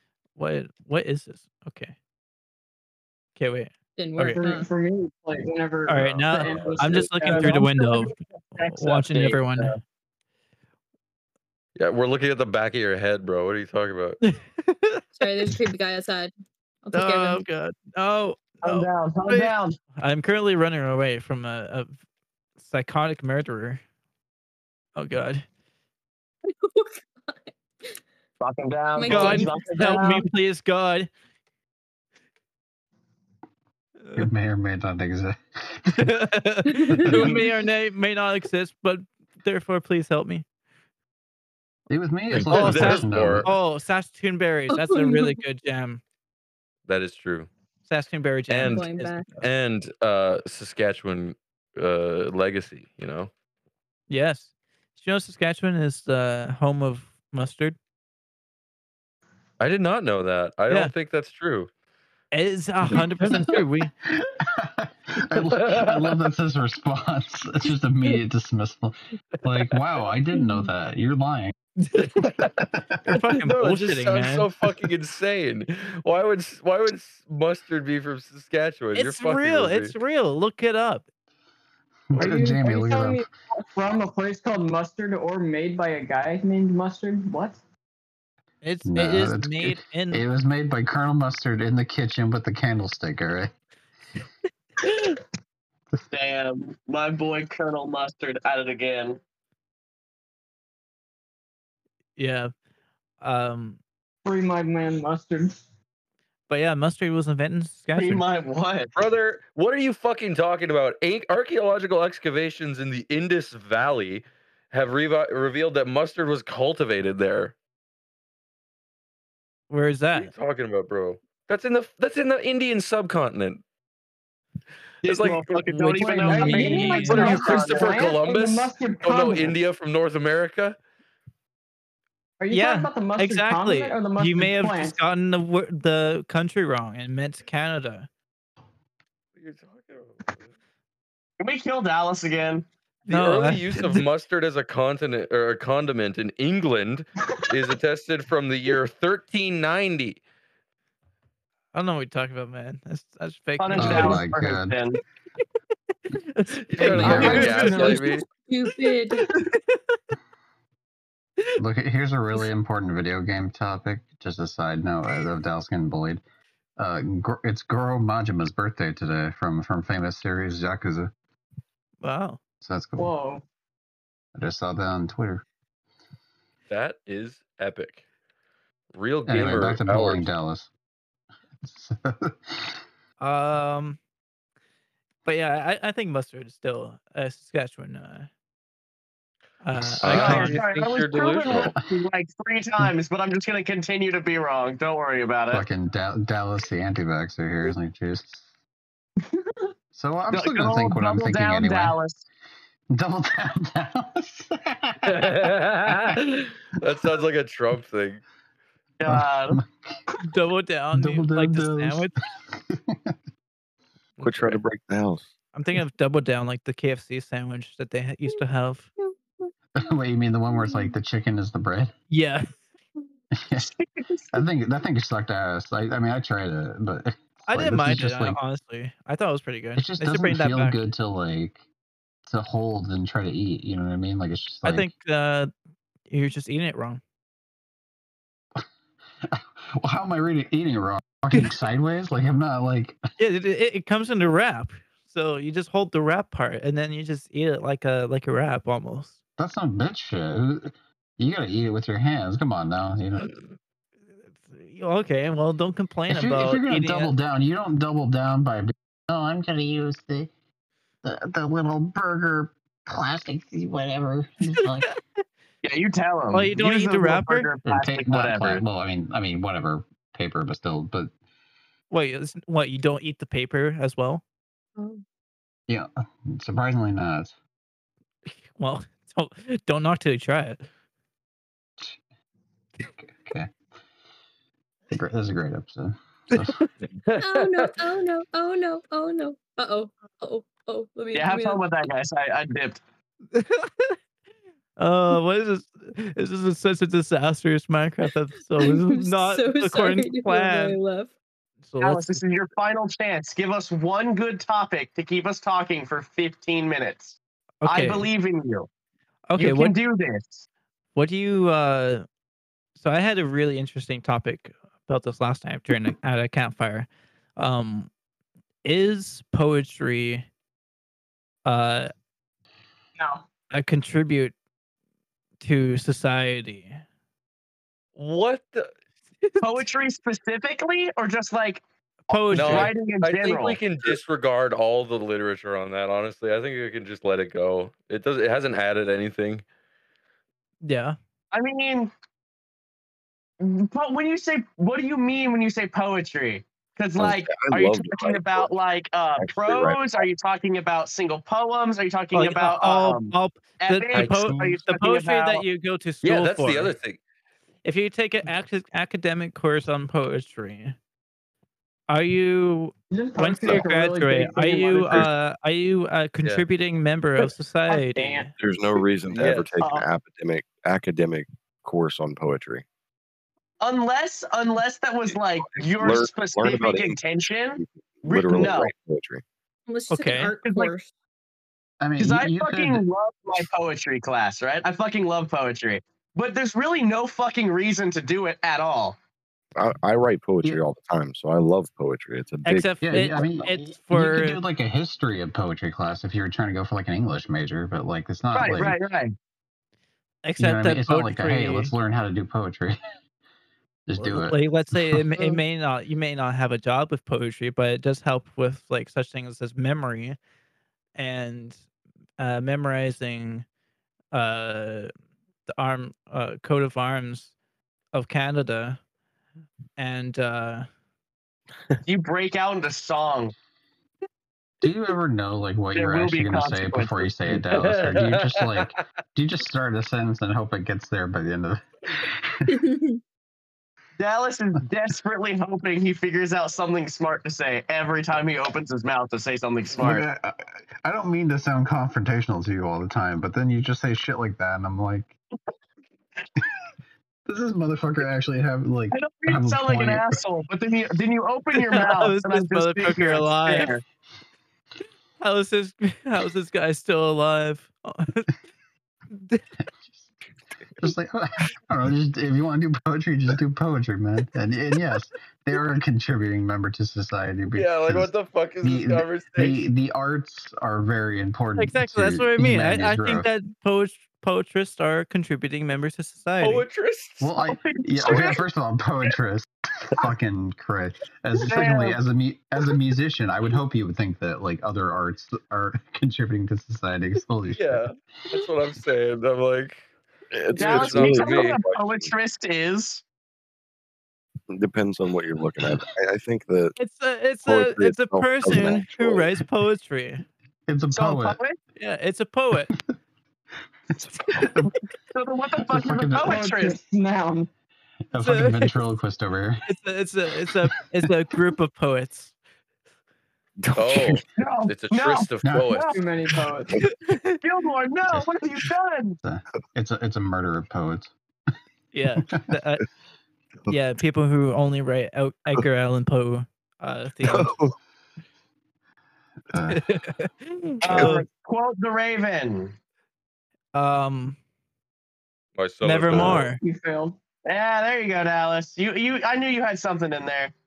what what is this? Okay. Okay, wait. Didn't work. Okay. huh? For, for me, like whenever. All right, the now end was I'm just the- looking uh, through the I'm window, text watching update, everyone. uh, Yeah, we're looking at the back of your head, bro. What are you talking about? Sorry, there's a creepy guy outside. I'll take care of oh him. god. Oh, Calm oh. down. Calm Wait. down. I'm currently running away from a, a psychotic murderer. Oh god. Knock him down. My Knock God. him Help down. me, please, God. You may or may not exist. Who may or may, may not exist, but therefore, please help me. It was me. It's Oh, like that's more- Oh, Saskatoon Berries. That's Oh, a really no. good jam. That is true. Saskatoon Berry And- jam. Going is- back. And uh, Saskatchewan uh, legacy, you know? Yes. Did you know Saskatchewan is the home of mustard? I did not know that. I Yeah. don't think that's true. It is 100% true. We, I, lo- I love that's his response. It's just immediate dismissal. Like, wow, I didn't know that. You're lying. we're fucking No, it just bullshitting, sounds man. so fucking insane. Why would s- why would s- mustard be from Saskatchewan? You're it's fucking real. with me. It's real. Look it up. Let's Are go, you, Jamie, are you look it telling up. me it's from a place called Mustard or made by a guy named Mustard? What? It's No, it is that's good. made in It was made by Colonel Mustard in the kitchen with the candlestick, all right? Damn, my boy Colonel Mustard at it again. yeah. Um, Free my man Mustard. but yeah, mustard was invented in Be Saskatchewan. my what? Brother, what are you fucking talking about? An- archaeological excavations in the Indus Valley have revi- revealed that mustard was cultivated there. Where is What are you that? talking about, bro? That's in the that's in the Indian subcontinent. It's like motherfucker which- how Are you to make kidding? it. What are you, Mustard Christopher on plant and the Columbus? mustard Oh no, condiment. India from North America. Are you Yeah, talking about the mustard Exactly. condiment or the mustard You may have plant? just gotten the wor- the country wrong and meant Canada. What are you talking about? bro? Can we kill Dallas again? The No, early I- use of mustard as a continent or a condiment in England is attested from the year 1390. I don't know what you're talking about, man. That's that's fake. Punish news. Oh Dallas my first, God. then. That's You fake trying to news. fucking I- gaslight me? Stupid. Look, here's a really important video game topic. Just a side note of Dallas getting bullied. Uh, Gor- it's Goro Majima's birthday today from from famous series Yakuza. Wow. So that's cool. Whoa. I just saw that on Twitter. That is epic. Real gamer. Anyway, back to bullying hours. Dallas. Um, but yeah, I, I think mustard is still a Saskatchewan. Uh, uh, I Uh, can't- I'm you sorry, think I was you're proven delusional. wrong like three times, but I'm just gonna continue to be wrong. Don't worry about it. Fucking da- Dallas, the anti-vaxxer here is like, jeez. So I'm No, still good gonna old think what I'm double thinking down anyway. Dallas. Double down Dallas. that sounds like a Trump thing. God. double down, double Double down like the down, sandwich. Quit trying to break the house. I'm thinking of double down, like the KFC sandwich that they ha- used to have. Wait, you mean the one where it's like the chicken is the bread? Yeah, I think that thing sucked ass. I, I mean, I tried it, but it's I like, this didn't is mind it uh, just like- honestly. I thought it was pretty good. it just they should doesn't bring that feel back. good to like to hold and try to eat. You know what I mean? Like it's just like I think uh, you're just eating it wrong. well, how am I reading eating it wrong? Fucking sideways? Like I'm not like Yeah, it, it, it comes in the wrap, so you just hold the wrap part and then you just eat it like a like a wrap almost. that's some bitch shit. You gotta eat it with your hands. Come on now. You know Okay, well, don't complain if you're, about if you're gonna eating double it. down, you don't double down by being, oh I'm gonna use the the, the little burger plastic whatever. It's like, Yeah, you tell him. Oh, you don't Use eat the little wrapper? burger or Plastic, pa- not pla- whatever. well, I mean I mean whatever paper, but still but Wait, it's, what? You don't eat the paper as well? Oh, yeah, surprisingly not. Well, don't don't knock till you try it. Gr- That's a great episode. Oh no! Oh no! Oh no! Oh no! Uh oh! Oh oh! Let me. Yeah, have let me- fun with that, guys. I, I dipped. Oh, what is this? This is such a disastrous Minecraft episode. This is I'm not so according sorry to to plan. Everybody left. So Alice, let's, this is your final chance. Give us one good topic to keep us talking for 15 minutes. okay, I believe in you. okay. you What can do this. what do you? uh So I had a really interesting topic about this last time during a, at a campfire. Um, is poetry uh No. a contribute to society? What the? Poetry specifically, or just like Oh, Poetry. No, writing in I think general? we can disregard all the literature on that. Honestly, I think we can just let it go. It does. It hasn't added anything. Yeah. I mean, but when you say, what do you mean when you say poetry? Because I like, I are you love to talking write about poetry. like uh, Actually, right. prose? Are you talking about single poems? Are you talking Like, uh, about all, um, all the, the, epics? po- Are you the talking poetry that about- you go to school Yeah, that's for. the other thing. if you take an ac- academic course on poetry are you once you graduate are you uh, are you a contributing member of society damn. There's no reason to ever Yes. take an Uh-huh. academic academic course on poetry. unless unless that was like your Learn- learn specific about it. intention. Re- Literally no. write poetry. Almost just Okay. like an art 'Cause, like, course. I mean, Because you, I you fucking could. love my poetry class, right? I fucking love poetry. But there's really no fucking reason to do it at all. I, I write poetry all the time, so I love poetry. It's a big except Yeah, it, I mean, it's you for could do like a history of poetry class if you were trying to go for like an English major, but like Ah, it's not right, like right, right. you know except what I that mean? It's not poetry like a, hey, let's learn how to do poetry. Just do it. like let's say it, may- it may not you may not have a job with poetry but it does help with like such things as memory and uh, memorizing uh, the arm uh, coat of arms of canada and uh, You break out into song. Do you ever know like what There you're will actually be gonna say before you say it, Dallas? Or do you just like do you just start a sentence and hope it gets there by the end of it? Dallas is desperately hoping he figures out something smart to say every time he opens his mouth to say something smart. Like, I, I don't mean to sound confrontational to you all the time, but then you just say shit like that and I'm like Does this motherfucker actually have like I don't mean have to a sound like an point. asshole, but then you then you open your How mouth is and I'm this just sitting motherfucker here and alive? stare. how is this how is this guy still alive Oh, Just like I don't know, just if you want to do poetry, just do poetry, man. And, and yes, they are a contributing member to society. Because Yeah, like what the fuck is the- this the- conversation? the the arts are very important. exactly that's to what i mean i, I humanity's think growth. that poet, poetrists are contributing members to society Poetrists. Well, I yeah, okay, first of all, poetress, fucking crit. As secondly, as a mu- as a musician, I would hope you would think that like other arts are contributing to society. 'cause Holy shit. Yeah, that's what I'm saying. I'm like, It's, Dallas, Dallas, it's can really you it's not really tell me what big. a poetrist is? Depends on what you're looking at. I, I think that It's a it's a Poetry it's a itself doesn't person who actually- writes poetry. It's a So a poet. poet? Yeah, it's a poet. So then what It's a the fuck is a fucking- Oh, poetrist? Noun. A fucking ventriloquist over here. It's a it's a it's a it's a group of poets. oh, No, it's a no, tryst of no, poets. Too many poets. Gilmore, no, what have you done? It's a it's a murder of poets. Yeah, th- uh, yeah, people who only write El- Edgar Allan Poe uh, themes. Uh, Oh, Uh, quote the Raven. um, My son of God. nevermore. You failed. Yeah, there you go, Dallas. You, you, I knew you had something in there.